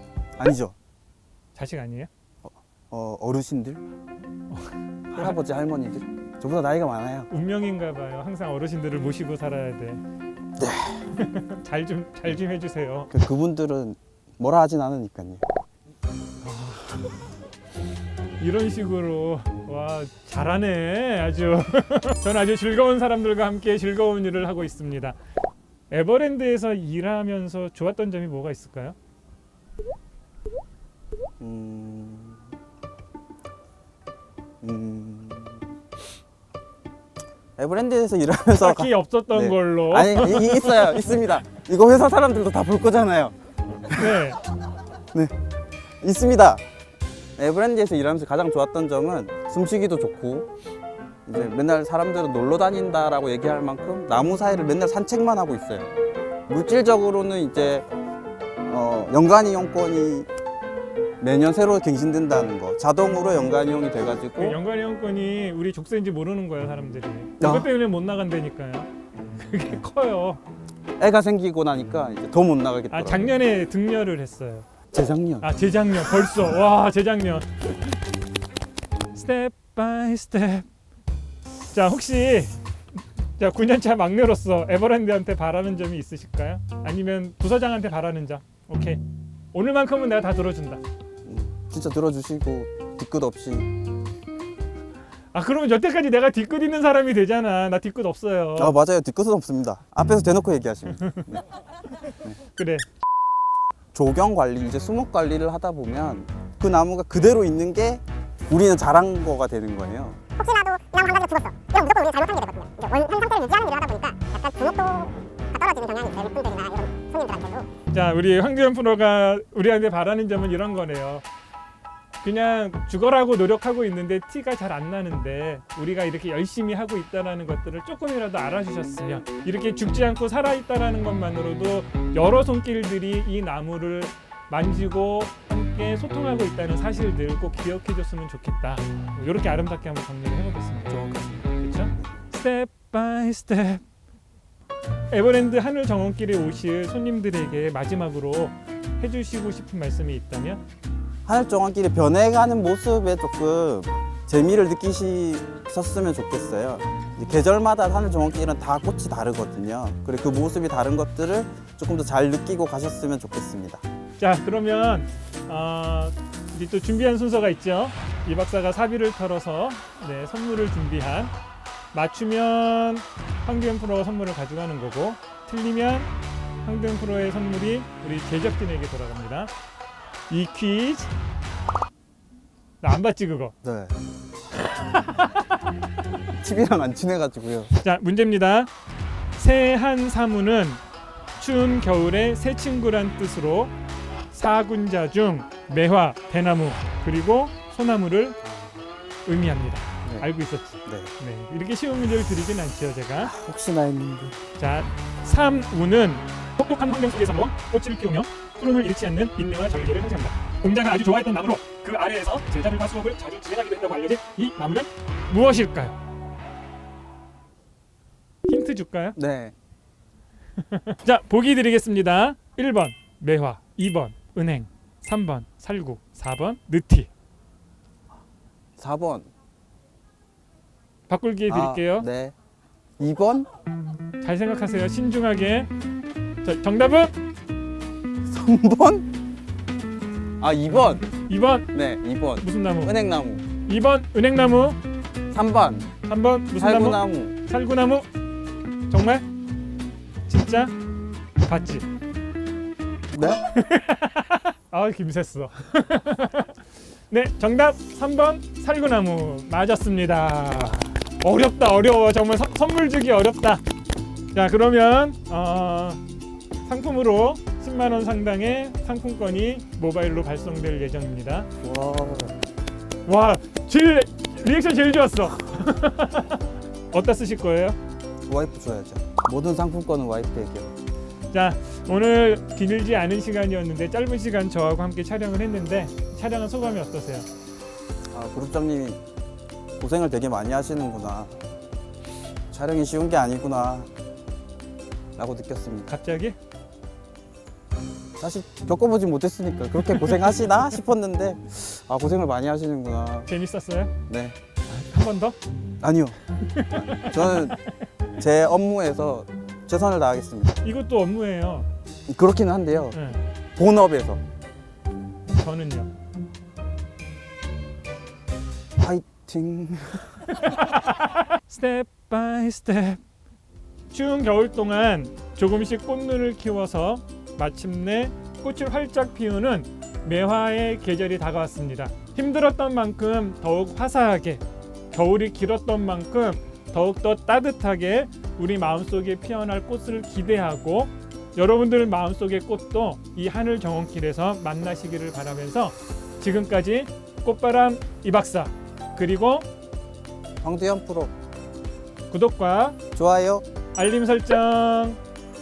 아니죠. 자식 아니에요? 어, 어르신들, 할아버지 할머니들 저보다 나이가 많아요. 운명인가 봐요. 항상 어르신들을 모시고 살아야 돼. 잘 좀 잘 좀 해주세요. 그, 그분들은 뭐라 하진 않으니까요. 이런 식으로 와 잘하네 아주. 저는 아주 즐거운 사람들과 함께 즐거운 일을 하고 있습니다. 에버랜드에서 일하면서 좋았던 점이 뭐가 있을까요? 음, 음, 에버랜드에서 일하면서 딱히 없었던 네. 걸로. 아니 이- 있어요 있습니다. 이거 회사 사람들도 다 볼 거잖아요. 네. 있습니다. 에버랜드에서 일하면서 가장 좋았던 점은 숨쉬기도 좋고 이제 맨날 사람들은 놀러 다닌다라고 얘기할 만큼 나무 사이를 맨날 산책만 하고 있어요. 물질적으로는 이제 어, 연간 이용권이 매년 새로 갱신된다는 거 자동으로 연간 이용이 돼가지고 그 연관 이용권이 우리 족쇄인지 모르는 거예요 사람들이. 아. 그것 때문에 못 나간다니까요. 그게 커요. 애가 생기고 나니까 이제 더못아 나가겠더라고요. 작년에 등려를 했어요. 재작년. 아 재작년 벌써 와 재작년. 스텝 바이 스텝. 자 혹시 자 9년차 막내로서 에버랜드한테 바라는 점이 있으실까요? 아니면 부서장한테 바라는 점? 오케이. 오늘만큼은 내가 다 들어준다. 진짜 들어주시고 뒤끝 없이 아 그러면 여태까지 내가 뒤끝 있는 사람이 되잖아. 나 뒤끝 없어요. 아 맞아요 뒤끝은 없습니다. 앞에서 대놓고 얘기하시면 그래. 조경 관리 이제 수목 관리를 하다 보면 그 나무가 그대로 있는 게 우리는 잘한 거가 되는 거예요. 혹시라도 이나무 한 가지가 죽었어. 이건 무조건 우리가 잘못한 게 되거든요. 이제 원한 상태를 유지하는 일을 하다 보니까 약간 주목도가 떨어지는 경향이 있어요. 일꾼들이나 이런 손님들한테도. 자 우리 황교안 프로가 우리한테 바라는 점은 이런 거네요. 그냥 죽어라고 노력하고 있는데 티가 잘 안 나는데 우리가 이렇게 열심히 하고 있다라는 것들을 조금이라도 알아주셨으면 이렇게 죽지 않고 살아 있다라는 것만으로도 여러 손길들이 이 나무를 만지고 함께 소통하고 있다는 사실들 꼭 기억해줬으면 좋겠다. 이렇게 아름답게 한번 정리를 해보겠습니다. 정확하십니다. 그렇죠? 스텝 바이 스텝 에버랜드 하늘 정원길에 오실 손님들에게 마지막으로 해주시고 싶은 말씀이 있다면 하늘 정원길이 변해가는 모습에 조금 재미를 느끼셨으면 좋겠어요. 이제 계절마다 하늘 정원길은 다 꽃이 다르거든요. 그리고 그 모습이 다른 것들을 조금 더 잘 느끼고 가셨으면 좋겠습니다. 자 그러면 어, 이제 또 준비한 순서가 있죠. 이 박사가 사비를 털어서 네, 선물을 준비한 맞추면 황교안 프로가 선물을 가져가는 거고 틀리면 황교안 프로의 선물이 우리 제작진에게 돌아갑니다. 이 퀴즈 나 안 봤지 그거. 네. TV랑 안 친해가지고요. 자 문제입니다. 새한 사무는 추운 겨울의 새 친구란 뜻으로 사군자 중 매화, 대나무 그리고 소나무를 의미합니다. 네. 알고 있었지? 네. 네 이렇게 쉬운 문제를 드리진 않죠 제가. 혹시나 했는데. 자 삼우는 혹독한 환경 속에서 뭐 꽃을 피우며 푸름을 잃지 않는 인내와 절개를 상징합니다. 공자가 아주 좋아했던 나무로 그 아래에서 제자들과 수업을 자주 진행하기도 했다고 알려진 이 나무는 무엇일까요? 힌트 줄까요? 네. 자, 보기 드리겠습니다. 1번 매화, 2번 은행, 3번 살구, 4번 느티. 4번. 바꿀 기회 드릴게요. 아, 네. 2번? 잘 생각하세요. 신중하게. 자, 정답은 3번? 아, 2번. 2번 네, 2번. 무슨 나무? 은행나무. 2번 은행나무, 3번. 3번 무슨 나무? 살구나무. 살구나무. 정말? 진짜? 봤지? 네? 아, 김샜어. 네, 정답 3번 살구나무 맞았습니다. 어렵다, 어려워. 정말 선- 선물 주기 어렵다. 자, 그러면 어, 상품으로 10만 원 상당의 상품권이 모바일로 발송될 예정입니다. 와. 와, 제일 리액션 제일 좋았어. 어디다 쓰실 거예요? 와이프 줘야죠. 모든 상품권은 와이프에게요. 자, 오늘 길지 않은 시간이었는데 짧은 시간 저하고 함께 촬영을 했는데 촬영한 소감이 어떠세요? 아, 그룹장님이 고생을 되게 많이 하시는구나. 촬영이 쉬운 게 아니구나. 라고 느꼈습니다. 갑자기? 사실 겪어보지 못했으니까 그렇게 고생하시나 싶었는데 아 고생을 많이 하시는구나. 재밌었어요? 네. 한 번 더? 아니요. 저는 제 업무에서 최선을 다하겠습니다. 이것도 업무예요. 그렇긴 한데요. 네. 본업에서 저는요. 파이팅. 스텝 바이 스텝. 추운 겨울 동안 조금씩 꽃눈을 키워서 마침내 꽃을 활짝 피우는 매화의 계절이 다가왔습니다. 힘들었던 만큼 더욱 화사하게, 겨울이 길었던 만큼 더욱더 따뜻하게 우리 마음속에 피어날 꽃을 기대하고 여러분들 마음속의 꽃도 이 하늘 정원길에서 만나시기를 바라면서 지금까지 꽃바람 이박사 그리고 황두현 프로 구독과 좋아요 알림 설정